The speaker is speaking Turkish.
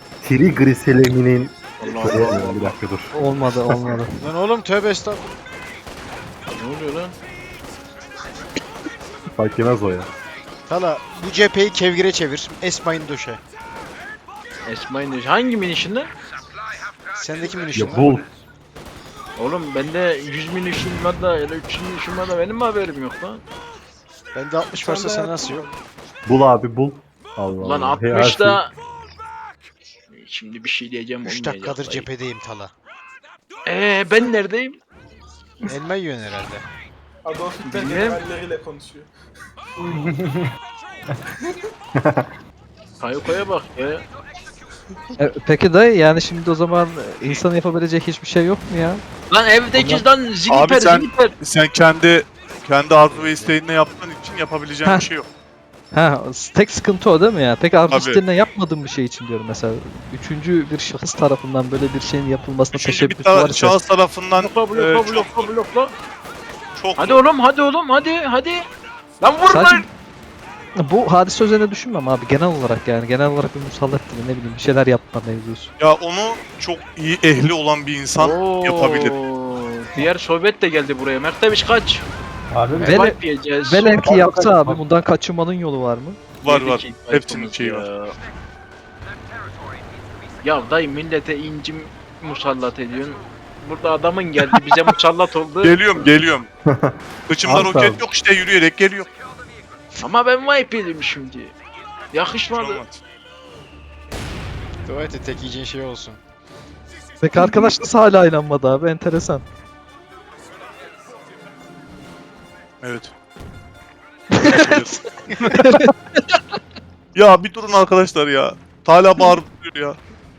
trigliseriminin Söyleyemiyorum, bir dakika dur. Olmadı olmadı. Lan oğlum tövbe estağfurullah. Ne oluyor lan? Fark yemez o ya. Tala bu cepheyi kevgire çevir. Esmayın döşe. Esma'nın hangi minişinde? Sendeki minişin Ya var. bul. Oğlum bende 100 minişim var da ya da 300 minişim var da benim mi haberim yok lan? Bende 60 varsa sen nasıl yok? Bul abi bul. Allah Lan Allah. Hey, her 60 şey- da... Şimdi bir şey diyeceğim 3 olmayacak. dakikadır dayı. cephedeyim Tala. Eee ben neredeyim? Elma yiyorsun herhalde. Adolf Hitler Bilmem. generalleriyle konuşuyor. Kayıkoya bak ya. E, peki dayı yani şimdi o zaman insanın yapabilecek hiçbir şey yok mu ya? Lan evdeki lan ziliper Abi sen- kendi kendi arzu ve isteğinle yaptığın için yapabileceğin Heh. bir şey yok. Ha tek sıkıntı o değil mi ya? Tabii. isteğinden yapmadığım bir şey için diyorum mesela. Üçüncü bir şahıs tarafından böyle bir şeyin yapılmasına Üçüncü bir teşebbüs ta- varsa. şahıs tarafından Blokla e, blokla çok, blokla blokla. çok Hadi oğlum hadi oğlum hadi hadi. Lan vur Sadece- lan. Bu hadise üzerine düşünmem abi genel olarak yani genel olarak bir musallat gibi ne bileyim bir şeyler yapma mevzusu. ya onu çok iyi ehli olan bir insan Oo, yapabilir. Diğer sohbet de geldi buraya. Mertemiş kaç. Harbi mi? Vele-. Velev ki yaptı abi bundan kaçınmanın yolu var mı? Var var. Hepsinin şeyi ya. var. Ya dayı millete incim musallat ediyorsun. Burada adamın geldi bize musallat oldu. Geliyorum geliyorum. Kıçımda Abi roket tamam. yok işte yürüyerek geliyor. Ama ben yedim şimdi. Yakışmadı. Dua et de tek yiyeceğin şey olsun. Peki arkadaş nasıl hala inanmadı abi enteresan. Evet. ya bir durun arkadaşlar ya. Hala bağırıp duruyor